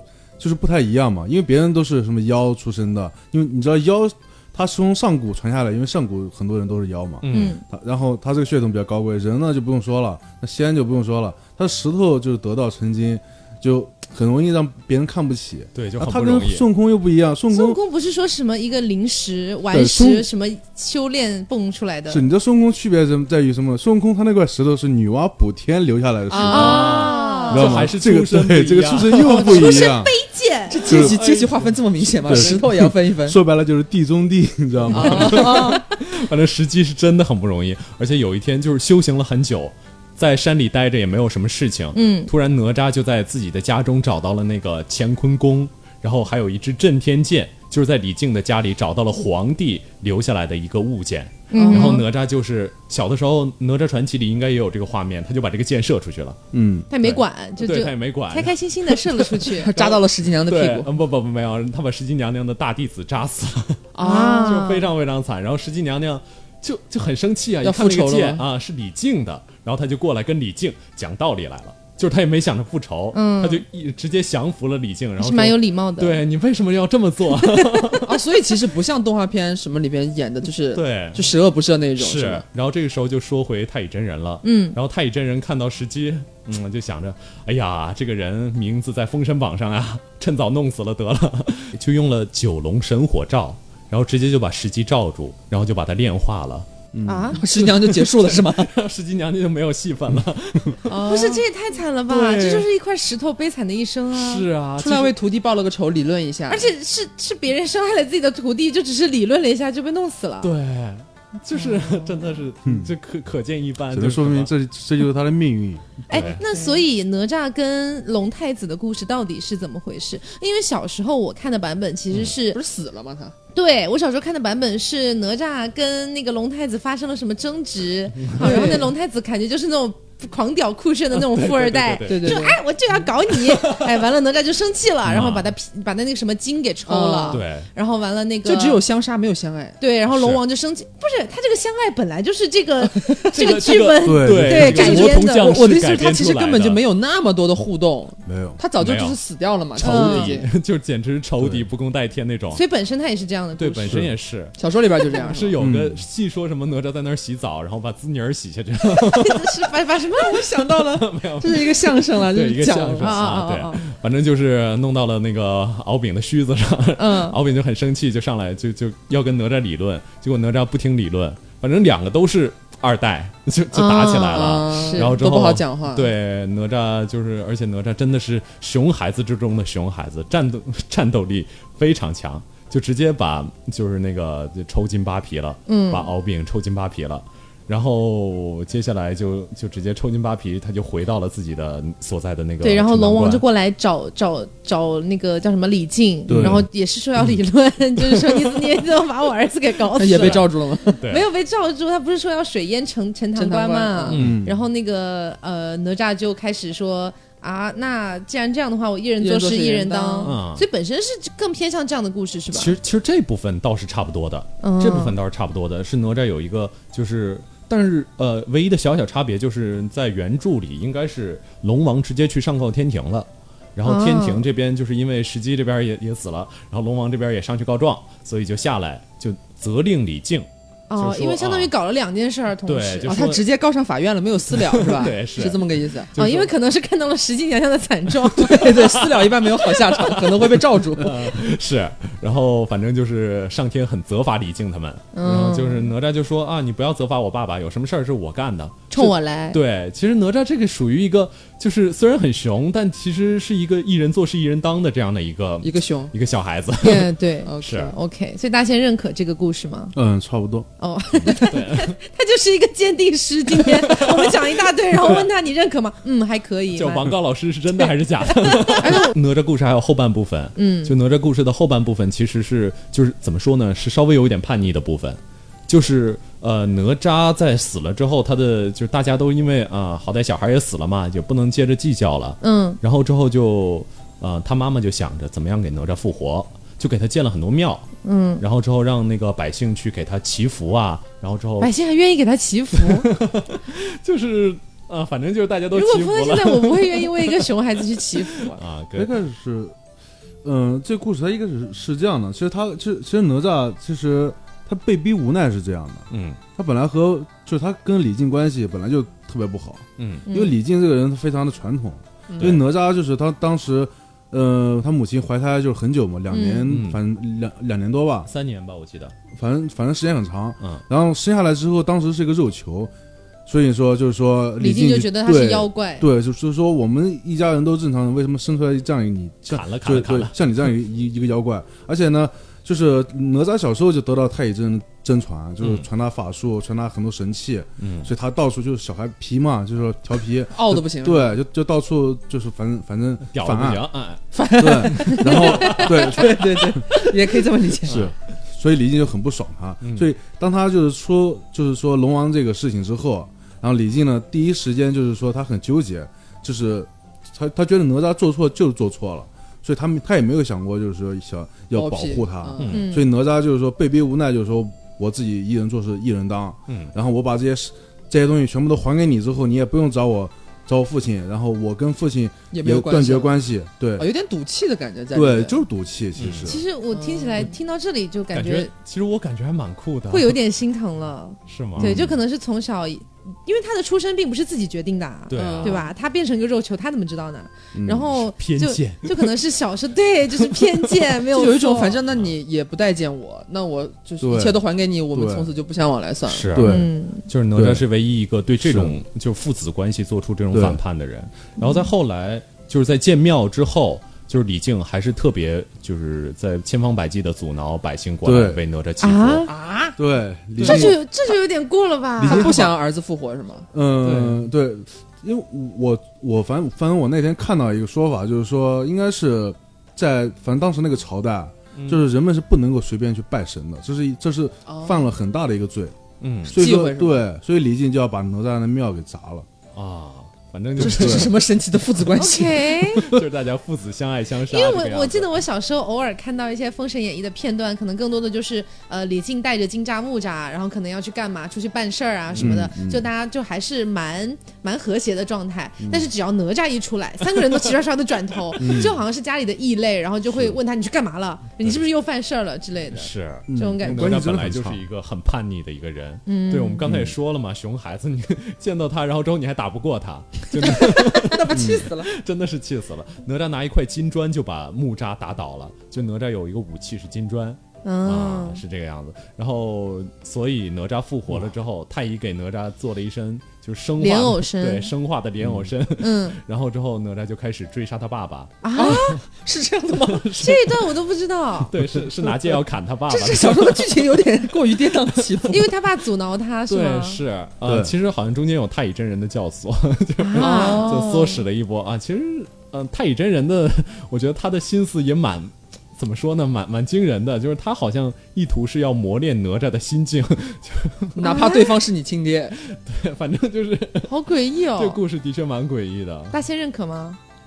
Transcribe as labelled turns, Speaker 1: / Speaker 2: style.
Speaker 1: 就是不太一样嘛，因为别人都是什么妖出身的，因为你知道妖，它是从上古传下来，因为上古很多人都是妖嘛，
Speaker 2: 嗯
Speaker 3: 嗯
Speaker 1: 它然后它这个血统比较高贵，人呢就不用说了，那仙就不用说了，它石头就是得道成金，就很容易让别人看不起。
Speaker 2: 对，就
Speaker 1: 啊，
Speaker 2: 很
Speaker 1: 他
Speaker 2: 不
Speaker 1: 跟
Speaker 2: 容易。
Speaker 1: 孙悟空又不一样，孙悟
Speaker 3: 嗯孙悟
Speaker 1: 空
Speaker 3: 空不是说什么一个灵石顽
Speaker 1: 对孙
Speaker 3: 石
Speaker 1: 悟
Speaker 3: 什么修炼蹦出来的
Speaker 1: 是你知道孙悟空区别在在于什么？孙悟空他那块石头是女娲补天留下来的石头，
Speaker 3: 啊
Speaker 1: 你知道
Speaker 2: 这
Speaker 1: 吗？
Speaker 2: 还是
Speaker 1: 这个
Speaker 2: 出身
Speaker 1: 对
Speaker 2: 不一
Speaker 1: 这个
Speaker 2: 样
Speaker 1: 出身又不一 样，
Speaker 3: 卑贱，
Speaker 4: 这阶级
Speaker 2: 就是
Speaker 4: 阶级划分这么明显吗？
Speaker 1: 对
Speaker 4: 石头也要分一分。
Speaker 1: 说白了就是地 中地，你知道吗？
Speaker 3: 啊
Speaker 2: 反正时机是真的很不容易，而且有一天就是修行了很久，在山里待着也没有什么事情，
Speaker 3: 嗯
Speaker 2: 突然哪吒就在自己的家中找到了那个乾坤弓，然后还有一支震天剑，就是在李靖的家里找到了皇帝留下来的一个物件。
Speaker 3: 嗯
Speaker 2: 然后哪吒就是小的时候，《哪吒传奇》里应该也有这个画面，他就把这个箭射出去了，
Speaker 1: 嗯，
Speaker 3: 他也没管，就
Speaker 2: 对
Speaker 3: 就
Speaker 2: 他也没管，
Speaker 3: 开开心心的射了出 去
Speaker 4: 他扎到了石矶娘的
Speaker 2: 对，
Speaker 4: 屁股
Speaker 2: 嗯不不不没有，他把石矶娘娘的大弟子扎死了，就
Speaker 3: 啊，
Speaker 2: 非常非常惨。然后石矶娘娘就就很生气啊，
Speaker 4: 要
Speaker 2: 一看那
Speaker 4: 复
Speaker 2: 个
Speaker 4: 仇了
Speaker 2: 剑
Speaker 4: 吗
Speaker 2: 啊是李靖的，然后他就过来跟李靖讲道理来了，就是他也没想着复仇，
Speaker 3: 嗯
Speaker 2: 他就一直接降服了李靖，然
Speaker 3: 还
Speaker 2: 后
Speaker 3: 是蛮
Speaker 2: 说
Speaker 3: 有礼貌的。，
Speaker 2: 对你为什么要这么做？
Speaker 4: 啊，所以其实不像动画片什么里边演的，就是
Speaker 2: 对
Speaker 4: 就十恶不赦那种，是吧？
Speaker 2: 然后这个时候就说回太乙真人了，
Speaker 3: 嗯
Speaker 2: 然后太乙真人看到时机，嗯，就想着，哎呀，这个人名字在封神榜上啊， 趁早弄死了得了， 就用了九龙神火罩，然后直接就把时机罩住，然后就把他炼化了，
Speaker 3: 啊，
Speaker 4: 石矶娘就结束了是吗？
Speaker 2: 然后石矶娘娘就没有戏份了。
Speaker 3: 不是这也太惨了吧？
Speaker 2: 哦对
Speaker 3: 这就是一块石头，悲惨的一生啊。
Speaker 2: 是啊，
Speaker 4: 嗯出来
Speaker 2: 其
Speaker 4: 为
Speaker 2: 实
Speaker 4: 徒弟报了个仇，理论一下，
Speaker 3: 而且是是别人伤害了自己的徒弟，就只是理论了一下就被弄死了。
Speaker 2: 对。就是
Speaker 4: 嗯
Speaker 2: 真的是，这可可见一斑，
Speaker 1: 嗯只
Speaker 2: 就
Speaker 1: 能说
Speaker 2: 是
Speaker 1: 明
Speaker 2: 吧
Speaker 1: 这这就是他的命运。
Speaker 3: 哎，那所以哪吒跟龙太子的故事到底是怎么回事？因为小时候我看的版本其
Speaker 2: 嗯
Speaker 3: 实是
Speaker 4: 不是死了吗？他
Speaker 3: 对我小时候看的版本是哪吒跟那个龙太子发生了什么争执，
Speaker 2: 嗯
Speaker 3: 啊，然后那龙太子感觉就是那种狂屌酷炫的那种富二代，
Speaker 2: 对嗯
Speaker 4: 对对
Speaker 3: 说
Speaker 4: 对，
Speaker 3: 哎我就要搞你，哎完了哪吒就生气了，然后把他皮把他那个什么筋给抽了，
Speaker 4: 啊
Speaker 2: 对，
Speaker 3: 然后完了那个
Speaker 4: 就只有相杀没有相爱，
Speaker 3: 对，然后龙
Speaker 2: 是
Speaker 3: 王就生气，不是他这个相爱本来就是这个
Speaker 2: 这
Speaker 3: 个
Speaker 2: 个
Speaker 3: 剧本
Speaker 1: 对
Speaker 2: 对
Speaker 3: 对改
Speaker 2: 魔
Speaker 3: 编
Speaker 2: 童
Speaker 3: 的
Speaker 2: 降
Speaker 4: 我的
Speaker 2: 世
Speaker 4: 意思
Speaker 2: 改
Speaker 4: 是，他
Speaker 2: 编
Speaker 4: 其
Speaker 2: 出
Speaker 4: 实
Speaker 2: 来
Speaker 4: 根本就
Speaker 2: 的
Speaker 4: 没有那么多的互动，
Speaker 1: 没有，
Speaker 4: 他早就
Speaker 2: 没有
Speaker 4: 就是死掉了嘛，
Speaker 2: 仇
Speaker 4: 已
Speaker 2: 敌
Speaker 4: 经。，
Speaker 2: 就是简直是仇敌不共戴天那种
Speaker 3: 所。以本身他也是这样的故
Speaker 2: 对，
Speaker 3: 事。
Speaker 2: 本身也是，
Speaker 4: 小说里边就 这样，
Speaker 2: 是有
Speaker 1: 嗯
Speaker 2: 个戏说什么哪吒在那儿洗澡，然后把滋泥儿洗下去，
Speaker 3: 是把把什么？
Speaker 4: 我想到了，
Speaker 2: 没有，
Speaker 4: 这是一个相声了，就
Speaker 2: 对一
Speaker 4: 是
Speaker 2: 个
Speaker 4: 讲
Speaker 2: 相
Speaker 4: 了
Speaker 2: 声
Speaker 3: 啊啊啊啊
Speaker 2: 对，反正就是弄到了那个敖丙的须子上，
Speaker 3: 嗯
Speaker 2: 敖丙就很生气，就上来就就要跟哪吒理论，结果哪吒不听理论，反正两个都是二代，就就打起来了。
Speaker 4: 啊
Speaker 3: 是
Speaker 2: 然后之
Speaker 4: 都
Speaker 2: 后
Speaker 4: 不好讲话，，
Speaker 2: 对哪吒就是，而且哪吒真的是熊孩子之中的熊孩子，战斗 战斗力非常强，就直接把就是那个就抽筋扒皮了，嗯，把敖丙抽筋扒皮了。然后接下来就就直接抽筋扒皮，他就回到了自己的所在的那个
Speaker 3: 对，然后
Speaker 2: 城
Speaker 3: 龙
Speaker 2: 隍
Speaker 3: 王
Speaker 2: 关
Speaker 3: 就过来找找找那个叫什么李靖，
Speaker 1: 对
Speaker 3: 然后也是说要理论，就是说你你怎么把我儿子给搞死
Speaker 4: 他
Speaker 3: 了？
Speaker 4: 也被罩住了吗？
Speaker 2: 对
Speaker 3: 没有被罩住，他不是说要水淹陈 陈塘
Speaker 4: 陈
Speaker 3: 关
Speaker 4: 塘关
Speaker 3: 嘛？
Speaker 1: 嗯
Speaker 3: 然后那个呃哪吒就开始说啊，那既然这样的话，我一人
Speaker 4: 一人
Speaker 3: 做
Speaker 4: 做
Speaker 3: 事
Speaker 4: 事
Speaker 3: 一
Speaker 4: 一人
Speaker 3: 人当
Speaker 4: 当，
Speaker 2: 嗯
Speaker 3: 所以本身是更偏向这样的故事是吧？
Speaker 2: 其实其实这部分倒是差不多的，
Speaker 3: 嗯
Speaker 2: 这部分倒是差不多的，是哪吒有一个就是。但是，呃，唯一的小小差别就是在原著里，应该是龙王直接去上告天庭了，然后天
Speaker 3: 哦
Speaker 2: 庭这边就是因为石矶这边也也死了，然后龙王这边也上去告状，所以就下来就责令李靖，
Speaker 3: 哦
Speaker 2: 就，是
Speaker 3: 因为
Speaker 2: 说
Speaker 3: 相当于
Speaker 2: 啊
Speaker 3: 搞了两件事儿，同时哦
Speaker 2: 对 就
Speaker 4: 啊，
Speaker 2: 是
Speaker 4: 他直接告上法院了，没有私 了是吧？
Speaker 2: 对
Speaker 4: 是
Speaker 2: 是
Speaker 4: 这么个意思。
Speaker 2: 就是
Speaker 3: 啊，因为可能是看到了石矶娘娘 的惨状，
Speaker 4: 对对，私了一般没有好下场，可能会被罩住。
Speaker 2: 嗯是，然后反正就是上天很责罚李靖他们，然后就是
Speaker 3: 嗯
Speaker 2: 哪吒就说啊，你不要责罚我爸爸，有什么事儿是我干的，
Speaker 3: 冲我来。
Speaker 2: 对，其实哪吒这个属于一个，就是虽然很熊，但其实是一个一人做事一人当的这样的一个
Speaker 4: 一个熊，
Speaker 2: 一个小孩子。
Speaker 3: 嗯， 对
Speaker 4: OK
Speaker 2: 是
Speaker 3: OK，所以大家先认可这个故事吗？
Speaker 1: 嗯，差不多。
Speaker 3: 哦，
Speaker 2: 嗯
Speaker 3: 他就是一个鉴定师。今天我们讲一大堆，然后问他你认可吗？嗯，还可以。
Speaker 2: 就
Speaker 3: 蛮
Speaker 2: 王刚老师是真的还是假的？ 哪吒故事还有后半部分，嗯，就哪吒故事的后半部分其实是就是怎么说呢，是稍微有一点叛逆的部分，就是呃哪吒在死了之后，他的就是大家都因为啊、好歹小孩也死了嘛，也不能接着计较了，
Speaker 3: 嗯
Speaker 2: 然后之后就，呃，他妈妈就想着怎么样给哪吒复活，就给他建了很多庙，嗯，然后之后让那个百姓去给他祈福啊，然后之后
Speaker 3: 百姓还愿意给他祈福，
Speaker 2: 就是啊，反正就是大家都
Speaker 3: 如果
Speaker 2: 欺负
Speaker 3: 放在现
Speaker 2: 了。
Speaker 3: 在，我不会愿意为一个熊孩子去祈福
Speaker 2: 啊。
Speaker 1: 一
Speaker 2: 对，
Speaker 1: 开始是，嗯、这故事它一开始是这样的，其实他其实其实哪吒其实他被逼无奈是这样的，
Speaker 2: 嗯
Speaker 1: 他本来和就是他跟李靖关系本来就特别不好，
Speaker 2: 嗯
Speaker 3: 嗯
Speaker 1: 因为李靖这个人他非常的传统，因
Speaker 2: 对
Speaker 1: 为哪吒就是他当时，呃，他母亲怀胎就是很久嘛，两年，
Speaker 2: 嗯嗯
Speaker 1: 反正两两年多吧，
Speaker 2: 三年吧，我记得，
Speaker 1: 反正反正时间很长。
Speaker 2: 嗯
Speaker 1: 然后生下来之后，当时是一个肉球，所以说就是说
Speaker 3: 李
Speaker 1: 靖
Speaker 3: 靖就觉得他是
Speaker 1: 对
Speaker 3: 妖怪，
Speaker 1: 对，就就是说我们一家人都正常人，为什么生出来这样一你像
Speaker 2: 砍了砍
Speaker 1: 对
Speaker 2: 了砍
Speaker 1: 对
Speaker 2: 了，
Speaker 1: 像你这样一 一一个妖怪？而且呢，就是哪吒小时候就得到太乙真真传，就是
Speaker 2: 嗯
Speaker 1: 传达法术，传达很多神器，
Speaker 2: 嗯
Speaker 1: 所以他到处就是小孩皮嘛，就是说调皮，
Speaker 4: 傲的不行。，
Speaker 1: 对，就就到处就是反正反正
Speaker 2: 屌的
Speaker 1: 反
Speaker 2: 不行
Speaker 1: 案，
Speaker 2: 哎，
Speaker 1: 对，然后对
Speaker 4: 对对对，也可以这么理解。
Speaker 1: 是，所以李靖就很不爽他。
Speaker 2: 嗯
Speaker 1: 所以当他就是说，就是说龙王这个事情之后，然后李靖呢，第一时间就是说他很纠结，就是他他觉得哪吒做错就是做错了，所以他们他也没有想过就是说想要
Speaker 4: 包
Speaker 1: 保
Speaker 4: 庇
Speaker 1: 护他，
Speaker 4: 嗯
Speaker 2: 嗯
Speaker 3: 嗯，
Speaker 1: 所以哪吒就是说被逼无奈，就是说我自己一人做事一人当，
Speaker 2: 嗯，
Speaker 1: 然后我把这些事这些东西全部都还给你之后，你也不用找我找我父亲，然后我跟父亲
Speaker 4: 也没
Speaker 1: 也
Speaker 4: 有
Speaker 1: 断绝
Speaker 4: 系
Speaker 1: 关系，对
Speaker 4: 啊，有点赌气的感觉在里面。
Speaker 1: 对，就是赌气其
Speaker 2: 嗯
Speaker 1: 实。
Speaker 3: 其实我听起来听到这里就
Speaker 2: 感
Speaker 3: 感觉
Speaker 2: 其实我感觉还蛮酷的，啊
Speaker 3: 会有点心疼了。
Speaker 2: 是吗？
Speaker 3: 对，就可能是从小，因为他的出身并不是自己决定的啊，
Speaker 2: 对啊
Speaker 3: 对吧？他变成一个肉球，他怎么知道呢？
Speaker 1: 嗯
Speaker 3: 然后
Speaker 2: 偏
Speaker 3: 就
Speaker 2: 见
Speaker 3: 就可能是小时候对，就是偏见，没有
Speaker 4: 就有一种
Speaker 3: 错
Speaker 4: 反正那你也不待见我，那我就是
Speaker 1: 对
Speaker 4: 一切都还给你，我们
Speaker 1: 对
Speaker 4: 从此就不相往来算了。
Speaker 2: 是
Speaker 1: 对，
Speaker 3: 嗯，
Speaker 2: 就是哪吒
Speaker 1: 对
Speaker 2: 是唯一一个对这种就是父子关系做出这种
Speaker 1: 对
Speaker 2: 反叛的人。然后在后来，就是在建庙之后，就是李靖还是特别就是在千方百计的阻挠百姓过来
Speaker 1: 对
Speaker 2: 为哪吒祈福。
Speaker 3: 啊，
Speaker 4: 啊，
Speaker 1: 对，李
Speaker 3: 这
Speaker 1: 靖
Speaker 3: 就这就有点过了吧？
Speaker 4: 他不想让儿子复活是吗？
Speaker 1: 嗯，对，因为我我反正反正我那天看到一个说法，就是说应该是在反正当时那个朝代，就是人们是不能够随便去拜神的，这是一这是
Speaker 4: 哦
Speaker 1: 犯了很大的一个罪，
Speaker 2: 嗯
Speaker 1: 所以
Speaker 4: 忌
Speaker 1: 说
Speaker 4: 讳是吧
Speaker 1: 对，所以李靖就要把哪吒的庙给砸了。
Speaker 2: 啊，反正就
Speaker 4: 这
Speaker 2: 是
Speaker 4: 这是什么神奇的父子 关系？
Speaker 3: OK，
Speaker 2: 就是大家父子相爱相杀。
Speaker 3: 因为
Speaker 2: 这个样
Speaker 3: 我
Speaker 2: 子
Speaker 3: 我记得我小时候偶尔看到一些《封神演义》的片段，可能更多的就是呃李靖带着金吒、木吒，然后可能要去干嘛，出去办事儿啊什么的，
Speaker 1: 嗯嗯
Speaker 3: 就大家就还是蛮蛮和谐的状态。但是只要哪吒一出来，三个人都齐刷刷的转头，就好像是家里的异类，然后就会问他你去干嘛了，你是不是又犯事儿了之类的。
Speaker 2: 是。
Speaker 1: 嗯
Speaker 3: 这种感觉
Speaker 2: 哪
Speaker 1: 关系
Speaker 2: 吒本
Speaker 1: 真的
Speaker 2: 来
Speaker 1: 很
Speaker 2: 就
Speaker 1: 差
Speaker 2: 是。一个很叛逆的一个人，嗯，对我们刚才也说了嘛，熊孩子，你 见到他，然后之后你还打不过他，就 那
Speaker 4: 那不气死了！
Speaker 1: 嗯
Speaker 2: 真的是气死了。哪吒拿一块金砖就把木吒打倒了，就哪吒有一个武器是金砖，啊
Speaker 3: 嗯，，
Speaker 2: 是这个样子。然后，所以哪吒复活了之后，太乙给哪吒做了一身就是生化
Speaker 3: 莲藕身
Speaker 2: 对生化的莲藕身。
Speaker 3: 嗯
Speaker 2: 然后之后哪吒就开始追杀他爸爸，
Speaker 3: 啊，
Speaker 4: 是这样的吗？
Speaker 3: 这一段我都不知道
Speaker 2: ，对，是是拿剑要砍他爸爸
Speaker 4: 这。这小说的剧情有点过于跌宕起伏。
Speaker 3: 因为他爸阻挠他是
Speaker 2: 对，
Speaker 3: 吗？
Speaker 2: 是啊、
Speaker 1: 对
Speaker 2: 其实好像中间有太乙真人的教唆，
Speaker 3: 啊，
Speaker 2: 就唆使了一波啊。其实，嗯、太乙真人的， 我觉得他的心思也蛮。怎么说呢，蛮蛮惊人的，就是他好像意图是要磨练哪吒的心境，
Speaker 4: 哪怕对方是你 亲爹，
Speaker 2: 反正就是
Speaker 3: 好诡异
Speaker 2: 这
Speaker 3: 哦。
Speaker 2: 故事的确蛮诡异的，
Speaker 3: 大仙认可吗？